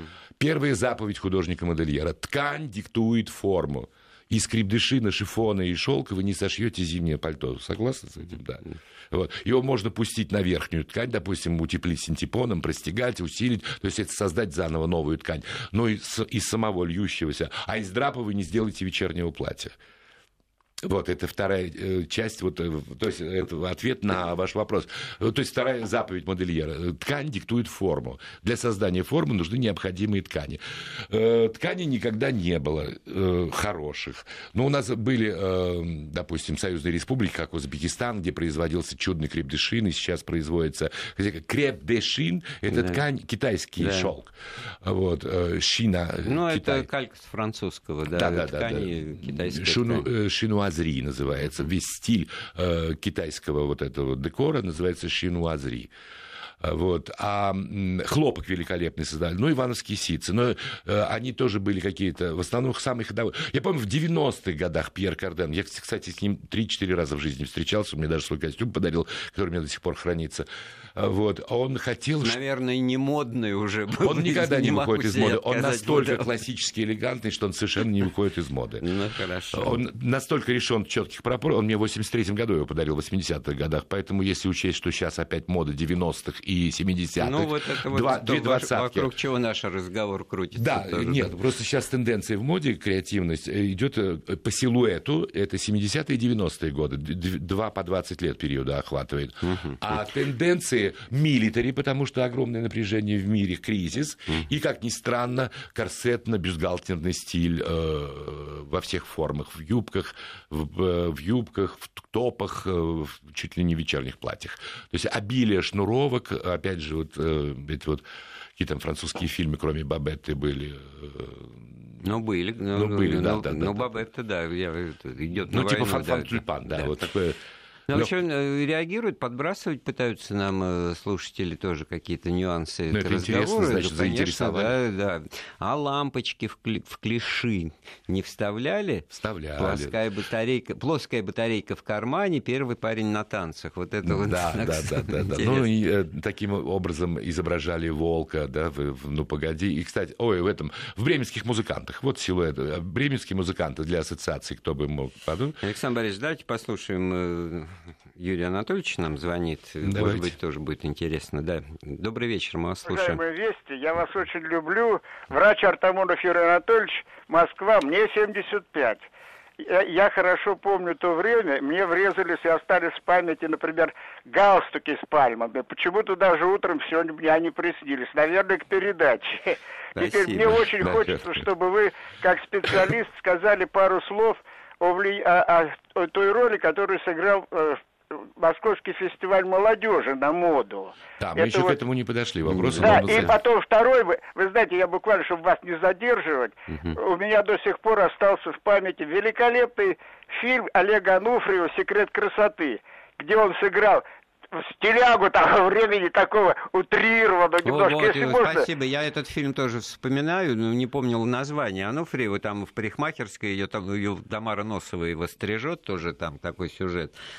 Первая заповедь художника-модельера. Ткань диктует форму. Из крепдышина, шифона и шелка вы не сошьете зимнее пальто. Согласны с этим? Да. Вот. Его можно пустить на верхнюю ткань, допустим, утеплить синтепоном, простегать, усилить, то есть это создать заново новую ткань. Но из, из самого льющегося. А из драпа вы не сделаете вечернего платья. Вот, это вторая э, часть, вот, э, то есть это ответ на ваш вопрос. То есть вторая заповедь модельера. Ткань диктует форму. Для создания формы нужны необходимые ткани. Э, тканей никогда не было хороших. Но у нас были, допустим, союзные республики, как Узбекистан, где производился чудный крепдешин, и сейчас производится крепдешин, это да. ткань, китайский да. шелк. Вот, шина. Ну, Китай. это калька с французского, да, да, да, ткани да, да. Шину, шинуаз шинуазри называется. Весь стиль э, китайского вот этого декора называется шинуазри. Э, вот. А хлопок великолепный создали. Ну, ивановские ситцы. Но э, они тоже были какие-то, в основном, самые ходовые. Я помню, в 90-х годах Пьер Карден, я, кстати, с ним 3-4 раза в жизни встречался, он мне даже свой костюм подарил, который у меня до сих пор хранится. Э, вот. Он хотел... Наверное, не модный уже был. Он никогда не, не выходит из моды. Он настолько классически элегантный, что он совершенно не выходит из моды. Ну, хорошо. Он настолько решен четких пропорций. Он мне в 83-м году его подарил, в 80-х годах. Поэтому, если учесть, что сейчас опять мода 90-х и и 70-х. Ну, вот это вот два, две двадцатки. Вокруг чего наш разговор крутится. Да, тоже, нет, да. просто сейчас тенденция в моде, креативность, э, идет э, по силуэту, это 70-е и 90-е годы, два по 20 лет периода охватывает. Угу. А тенденции милитари, потому что огромное напряжение в мире, кризис, и, как ни странно, корсетно-бюстгальтерный стиль э, во всех формах, в юбках, в, э, в юбках, в топах, э, в чуть ли не вечерних платьях. То есть обилие шнуровок, опять же, вот э, эти вот какие там французские фильмы, кроме Бабетты, были. Э, ну, были. Ну, ну были, да, да, да. Ну, Бабетта, да, идет Ну, типа Фан Тюльпан, да, вот такое ну, вообще э, реагируют, подбрасывать пытаются нам э, слушатели тоже какие-то нюансы. Ну, это интересно, значит, да, конечно, да, да. А лампочки в, кли- в клиши не вставляли? Вставляли. Плоская батарейка, плоская батарейка в кармане, первый парень на танцах. Вот это вот. Да, да, да, да, да. Ну, и э, таким образом изображали волка, да, в, в «Ну, погоди». И, кстати, ой, в этом, в бременских музыкантах, вот силуэт. Бременские музыканты для ассоциации, кто бы мог подумать. Александр Борисович, давайте послушаем Юрий Анатольевич нам звонит. Давайте. Может быть, тоже будет интересно. Да. Добрый вечер, мы вас слушаем. Уважаемые Вести, я вас очень люблю. Врач Артамонов Юрий Анатольевич, Москва, мне 75. Я, я хорошо помню то время, мне врезались и остались в памяти, например, галстуки с пальмами. Почему-то даже утром сегодня они приснились. Наверное, к передаче. Спасибо. Теперь мне очень да, хочется, чтобы вы, как специалист, сказали пару слов о, вли... о, о той роли, которую сыграл э, Московский фестиваль молодежи на моду. Да, мы Это еще вот... к этому не подошли. Вопрос да, и потом второй, вы, вы знаете, я буквально, чтобы вас не задерживать, угу. у меня до сих пор остался в памяти великолепный фильм Олега Ануфриева «Секрет красоты», где он сыграл стилягу того времени такого утрированного немножко, вот, если можно. Спасибо, я этот фильм тоже вспоминаю, но не помнил название. Ануфриева там в парикмахерской, ее там ее Тамара Носова его стрижет, тоже там такой сюжет.